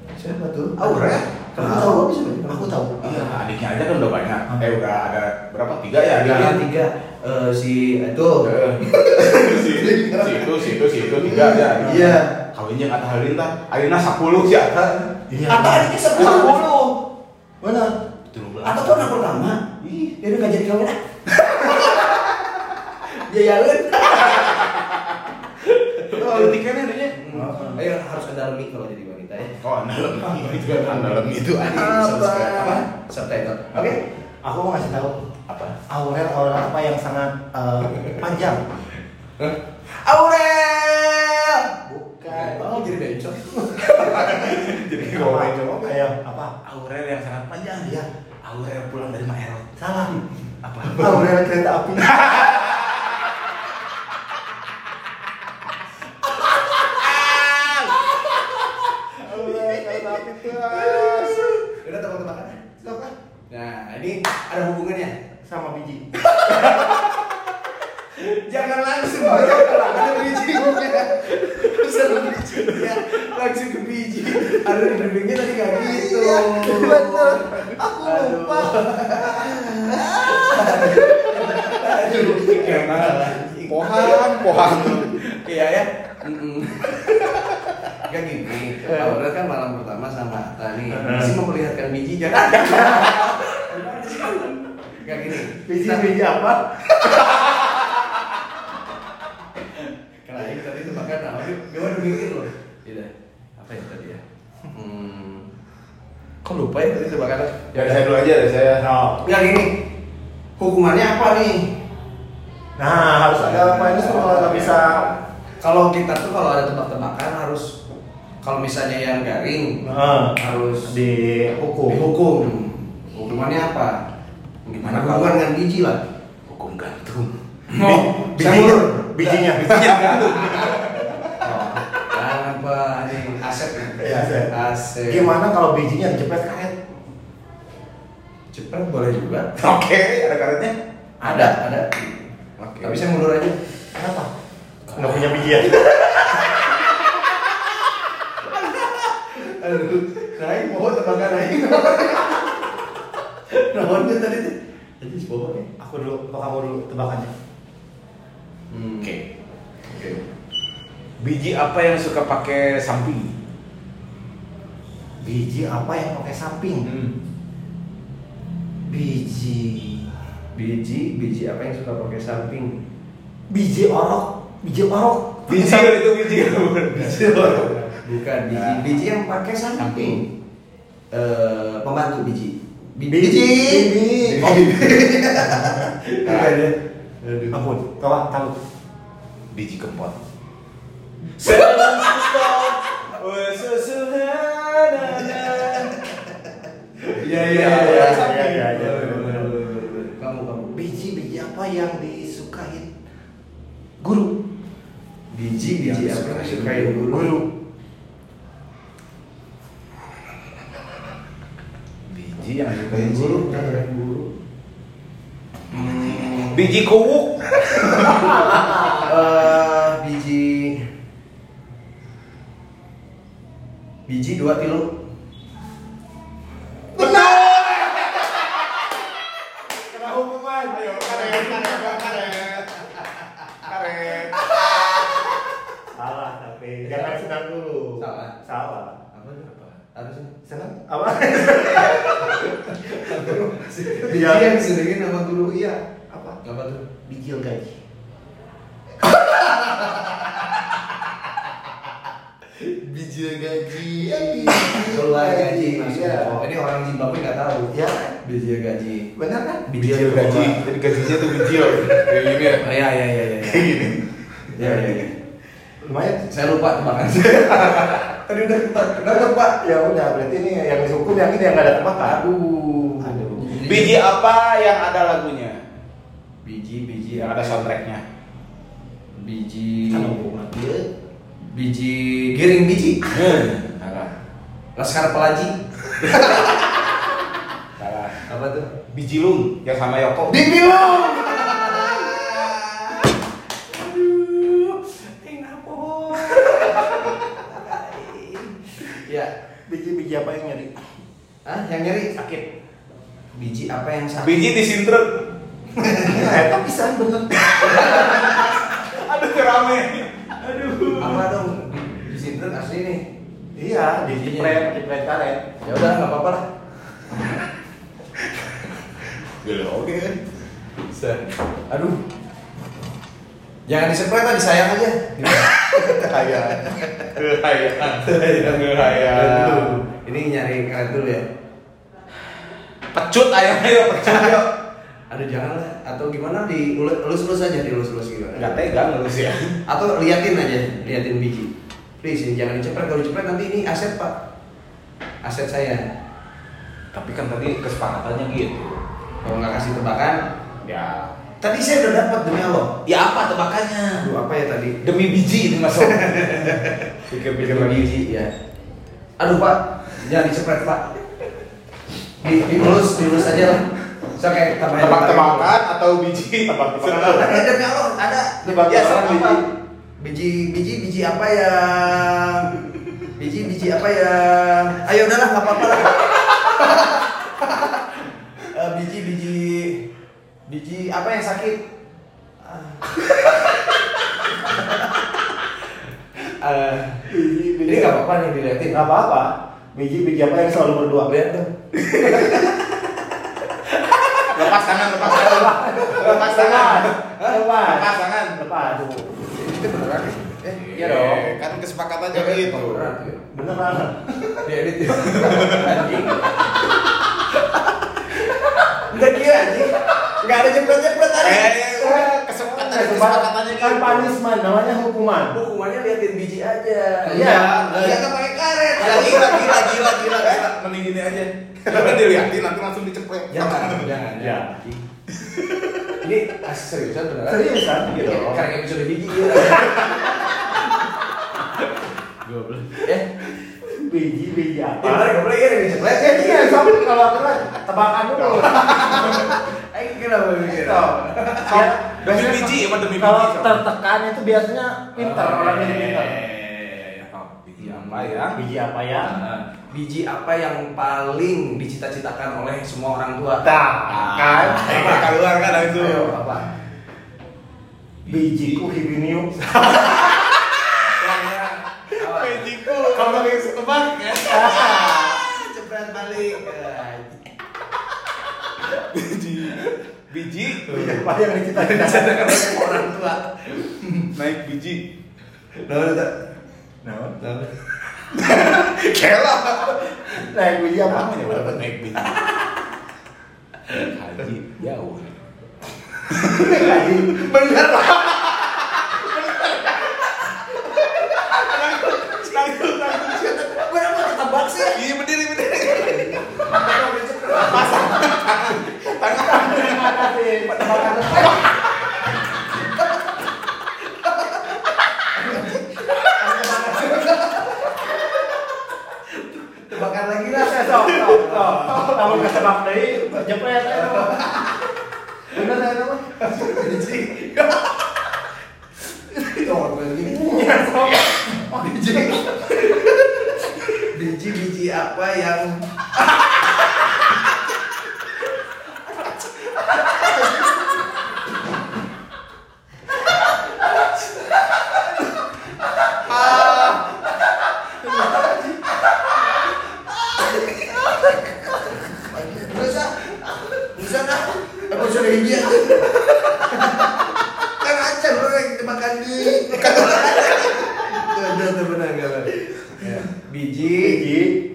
Siapa tuh? Aurel? Kamu tahu apa sih? Aku tahu. Iya adiknya aja kan udah banyak Hah? Eh udah ada berapa? Tiga ya Tiga, adiknya tiga. Eh, si itu. Eh, si si itu si itu si itu tiga ya Iya. kawinnya kata Halinta Alina 10 sih ada Iya. Atau adiknya sepuluh. Mana? Atau tuh anak pertama. Ih. Dia udah nggak jadi kawin. ah. Ya ya Lun. Politikannya Oh, adanya Ayo harus ada lebih kalau jadi wanita ya. Oh, dalam itu kan dalam itu ada Apa? Subtitle. Oke, aku mau ngasih tahu Apa? Aurel orang apa yang sangat eh, panjang. Aurel. Bukan. Oh jadi bencong. Jadi Apa? Ayo, apa? Aurel yang sangat panjang Iya. Aurel pulang dari Maerot. Salah. Apa? Aurel kereta api. Aurel kereta api tuh. Udah tebak-tebakan. Siapa? Nah ini ada hubungannya. Sama biji. Jangan langsung jangan. ada bijinya. Terus ada bijinya langsung ke biji. Ada di dindingnya tadi nggak gitu. Iya, betul. Aku Aduh. lupa. Aduh, emang. Pohang, pohang. Iya ya. Mm-mm. Gak Kan gini, Aurel kan malam pertama sama Atta nih Masih memperlihatkan biji jangan Gak gini Biji-biji apa? Kelain tadi itu nah, makan apa? Gue baru mikir loh. Iya. Apa ya tadi ya? Hmm. Kok lupa ya tadi tebakan? Dari saya dulu aja, dari saya. No. Ya gini. Hukumannya apa nih? Nah, harus ada apa ini tuh kalau nggak bisa Kalau kita tuh kalau ada tebak-tebakan harus kalau misalnya yang garing Heeh. harus dihukum. dihukum. Hukumannya apa? Gimana Gimana kalau kalau- dengan biji lah? Hukum gantung. Oh, Mau Bi- bijinya, bijinya, bijinya. Oh, Jangan apa nih aset Iya, aset. aset Gimana kalau bijinya dijepret karet? Jepret boleh juga. Oke, ada karetnya. Ada, ada. Oke. Tapi saya mundur aja. Kenapa? Nggak punya biji ya? Aduh, naik pohon tebakan naik. Pohonnya tadi tuh. Jadi pohon ya. Aku dulu, apa kamu dulu tebakannya? Hmm. Oke. Oke. Biji apa yang suka pakai samping? Biji apa yang pakai samping? Hmm. Biji, Biji, biji apa yang suka pakai samping? biji orok, biji orok. Biji itu biji. Biji Bukan biji, Nah. biji yang pakai samping. Samping. Eh, pembantu biji. Bi- Biji. Biji. Oh, Bukan ya. Ampun, kau tahu? Biji kempot. Iya, iya, iya, iya, iya, iya. Kamu kamu. Biji biji apa yang disukain guru? Biji Yang biji apa disukai yang disukai guru. Iya, guru? Biji yang disukai guru. Guru, kan, guru. Hmm. Biji kuwuk. Eh, biji biji dua tilu Kena hubungan. Ayo karet, karet, karet, karet. Salah tapi jangan senang dulu. Salah. Salah. apa tuh apa apa sih Senang apa? biji Iya. yang disediain sama guru iya apa? apa tuh Bijil gaji. biji gaji dolar gaji maksudnya Ya, Iya. oh, ini orang Zimbabwe nggak tahu Iya. biji gaji Benar kan? biji gaji. Jadi gajinya tuh biji. Kayak gini ya. oh, iya iya iya iya Kayak gini. Iya, iya, iya. Lumayan. saya lupa tebakan tadi udah ketebak udah ketebak Ya udah, berarti ini yang dihukum yang ini yang gak ada tempat kan? Aduh. Aduh. Biji apa yang ada lagunya? biji biji Yang ada soundtracknya? biji Kan hubungan. biji giring biji Salah, laskar pelaji salah. apa tuh Biji lung yang sama Yoko. dibilang aduh Aing napoh. ya Biji-biji apa yang nyari? ah yang nyeri sakit biji apa yang sakit Biji di sintret. Eta pisan bener. Aduh rame. Aduh. apa dong di sintren asli nih Iya, di jepret, jepret karet. ya udah nggak apa-apa lah Gila oke. aduh jangan disepret lah disayang aja Kayak Kehayaan. Kehayaan. Aduh, ini nyari kalian dulu ya Pecut ayam ayo pecut ayo. aduh jangan lah atau gimana di lulus lulus aja di lulus lulus gimana Enggak tega ngelus ya. atau liatin aja liatin biji please ini jangan dicepret kalau dicepret nanti ini aset pak aset saya Tapi kan tadi kesepakatannya gitu. kalau nggak kasih tebakan Ya. tadi saya udah dapat demi allah Ya apa tebakannya? aduh apa ya tadi Demi biji ini masuk. Pikir-pikir lagi. biji ya aduh pak jangan dicepret pak di dilurus dilurus aja lah so kayak tambahin Tebak-tebakan atau biji? Tebak-tebakan. Tapi demi allah ada Tebak-tebakan ya sok apa biji. biji biji biji apa ya biji biji apa ya ayo udahlah nggak apa-apa lah Eh, biji biji biji apa yang sakit Ah. Eh, biji-biji. ini nggak apa-apa nih Ah, diliatin Eh, Nggak apa-apa. Biji-biji apa yang selalu berdua? lihat dong Lepas tangan, lepas tangan. Lepas tangan. Lepas. Lepas tangan. Lepas. itu beneran ya? eh iya Iya dong Iya, Kan kesepakatannya gitu. beneran tuh ya. Beneran. diedit ya anjing enggak dia anjing enggak ada jepret jepret tadi Eh, kesepakatan, kesepakatannya Kan punishment, namanya hukuman. hukumannya liatin biji aja Iya. Iya kan pakai karet Gila, gila, gila, gila, gila. Eh, Mending gini aja. Jangan dilihatin, nanti langsung diceprek. jangan Iya. jangan Ya. jangan ini asli seriusan beneran Iya Serius kan? Iya Gitu. karena episode biji ya eh Biji-biji ya Iya, bener apa? gak boleh ini jepret Eh, iya, sama kalau beneran tebakan dulu. Iya. ayo kenapa mikir Ya, Demi biasanya biji, emang demi biji. Eh, Kalau tertekan itu biasanya pinter, orang yang pinter. Biji ya, apa ya? Biji apa ya? biji apa yang paling dicita-citakan oleh semua orang tua Nah, kan? Apa keluar kan Ayo, langsung. apa Bijiku hibinium. Iya. Apa? Bejiku. Kalau yang setebak ya. Jepret balik. Biji. Biji. Biji apa yang dicita-citakan? orang tua. Naik biji. Nah, Kela. yang biji apa? Namanya baru dapat naik biji. Haji jauh. Lagi. Bener lah. Bener mau ketebak sih. Iya berdiri berdiri. Terima kasih. Tebakan. Tebakan lagi lah. Kita sok, sok, sok. Kalau nggak tebak dari jepret. ayo. Bener ya, teman? Biji. Itu orang gue gini. Iya, sok. Oh, Biji. Biji biji apa yang Bisa, bisa ah. dah. Aku sudah India. Kan aja lo yang dimakan di. Itu ada tuh benar nggak, Bang? Ya. Biji Biji.